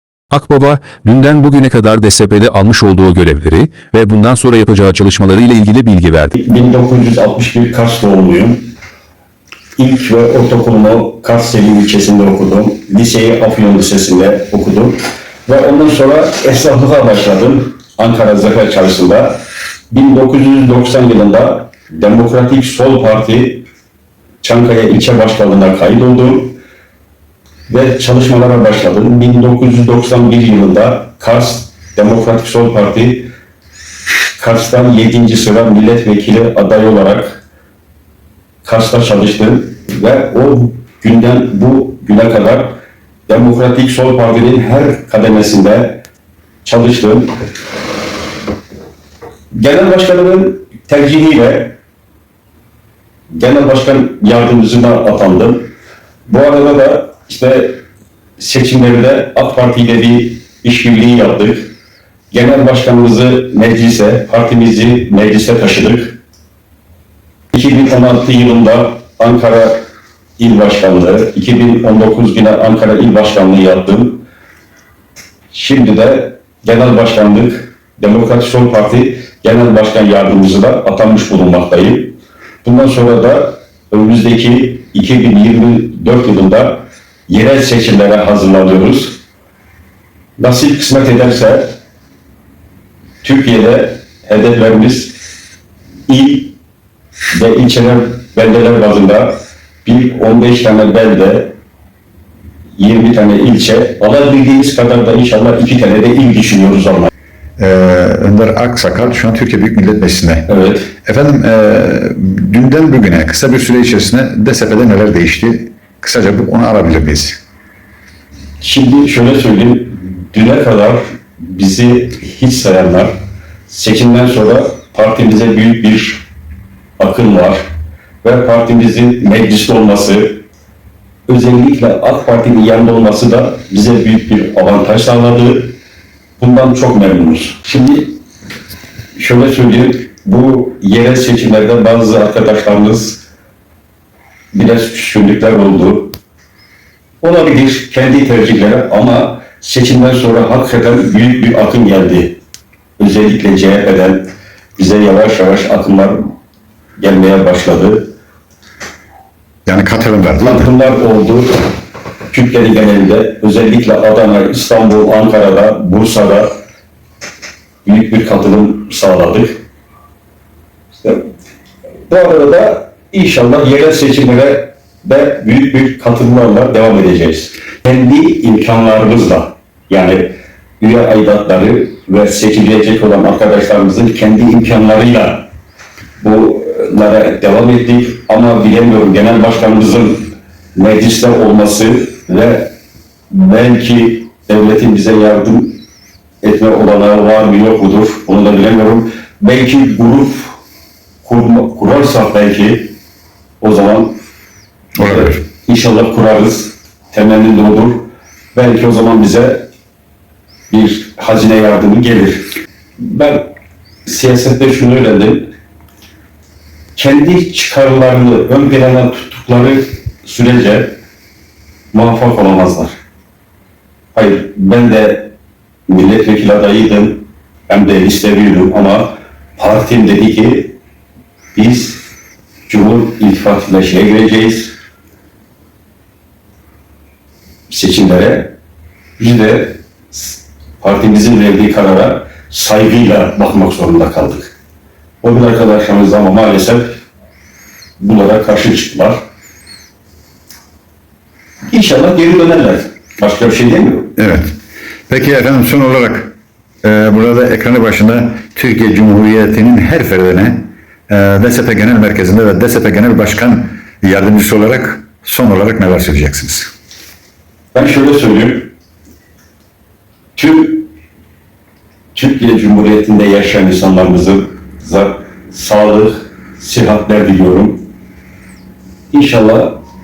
Akbaba, dünden bugüne kadar DSP'de almış olduğu görevleri ve bundan sonra yapacağı çalışmaları ile ilgili bilgi verdi. 1961 Kars doğumluyum. İlk ve ortaokulumu Kars Selim ilçesinde okudum. Liseyi Afyon Lisesi'nde okudum. Ve ondan sonra esnaflığa başladım. Ankara Zafer Çarşısı'nda. 1990 yılında Demokratik Sol Parti Çankaya İlçe Başkanlığı'na kaydoldum ve çalışmalara başladım. 1991 yılında Kars Demokratik Sol Parti Kars'tan 7. sıra milletvekili aday olarak Kars'ta çalıştım ve o günden bu güne kadar Demokratik Sol Parti'nin her kademesinde çalıştım. Genel Başkanımın tercihiyle Genel Başkan Yardımcısına atandım. Bu arada da işte seçimlerde AK Parti ile bir işbirliği yaptık. Genel başkanımızı meclise, partimizi meclise taşıdık. 2016 yılında Ankara İl Başkanlığı, 2019 yine Ankara İl Başkanlığı yaptım. Şimdi de Genel Başkanlık, Demokratik Sol Parti Genel Başkan Yardımcısı da atanmış bulunmaktayım. Bundan sonra da önümüzdeki 2024 yılında yerel seçimlere hazırlanıyoruz. Nasip kısmet ederse Türkiye'de hedeflerimiz il ve ilçeler, beldeler bazında bir 15 tane belde, 20 tane ilçe, alabildiğimiz kadar da inşallah iki tane de il düşünüyoruz ama. Ee, Önder Aksakal şu an Türkiye Büyük Millet Meclisi'nde. Evet. Efendim e, dünden bugüne kısa bir süre içerisinde DSP'de neler değişti? Kısaca bir onu alabilir miyiz? Şimdi şöyle söyleyeyim, düne kadar bizi hiç sayanlar, seçimden sonra partimize büyük bir akım var ve partimizin mecliste olması, özellikle AK Parti'nin yanında olması da bize büyük bir avantaj sağladı. Bundan çok memnunuz. Şimdi şöyle söyleyeyim, bu yerel seçimlerde bazı arkadaşlarımız biraz küskünlükler oldu. Olabilir kendi tercihleri ama seçimden sonra hakikaten büyük bir akım geldi. Özellikle CHP'den bize yavaş yavaş akımlar gelmeye başladı. Var değil mi? Oldu. Türkiye'nin genelinde özellikle Adana, İstanbul, Ankara'da, Bursa'da büyük bir katılım sağladık. İşte bu arada da inşallah yerel seçimlere de büyük bir katılımlarla devam edeceğiz. Kendi imkanlarımızla yani üye aidatları ve seçilecek olan arkadaşlarımızın kendi imkanlarıyla bunlara devam ettik ama bilemiyorum genel başkanımızın mecliste olması ve belki devletin bize yardım etme olanağı var mı yok mudur onu da bilemiyorum. Belki grup kurma, kurarsak belki o zaman Olabilir. inşallah kurarız. Temennim de olur. Belki o zaman bize bir hazine yardımı gelir. Ben siyasette şunu öğrendim. Kendi çıkarlarını ön plana tuttukları sürece muvaffak olamazlar. Hayır, ben de milletvekili adayıydım. Hem de listeliydim ama partim dedi ki biz Cumhur İttifakı'yla şeye gireceğiz. Seçimlere. Biz de partimizin verdiği karara saygıyla bakmak zorunda kaldık. O gün arkadaşlarımız ama maalesef bunlara karşı çıktılar. İnşallah geri dönerler. Başka bir şey demiyorum. Evet. Peki efendim son olarak e, burada ekranı başında Türkiye Cumhuriyeti'nin her ferdine e, DSP Genel Merkezi'nde ve DSP Genel Başkan Yardımcısı olarak son olarak neler söyleyeceksiniz? Ben şöyle söyleyeyim. Tüm Türkiye Cumhuriyeti'nde yaşayan insanlarımıza sağlık, sıhhatler diliyorum. İnşallah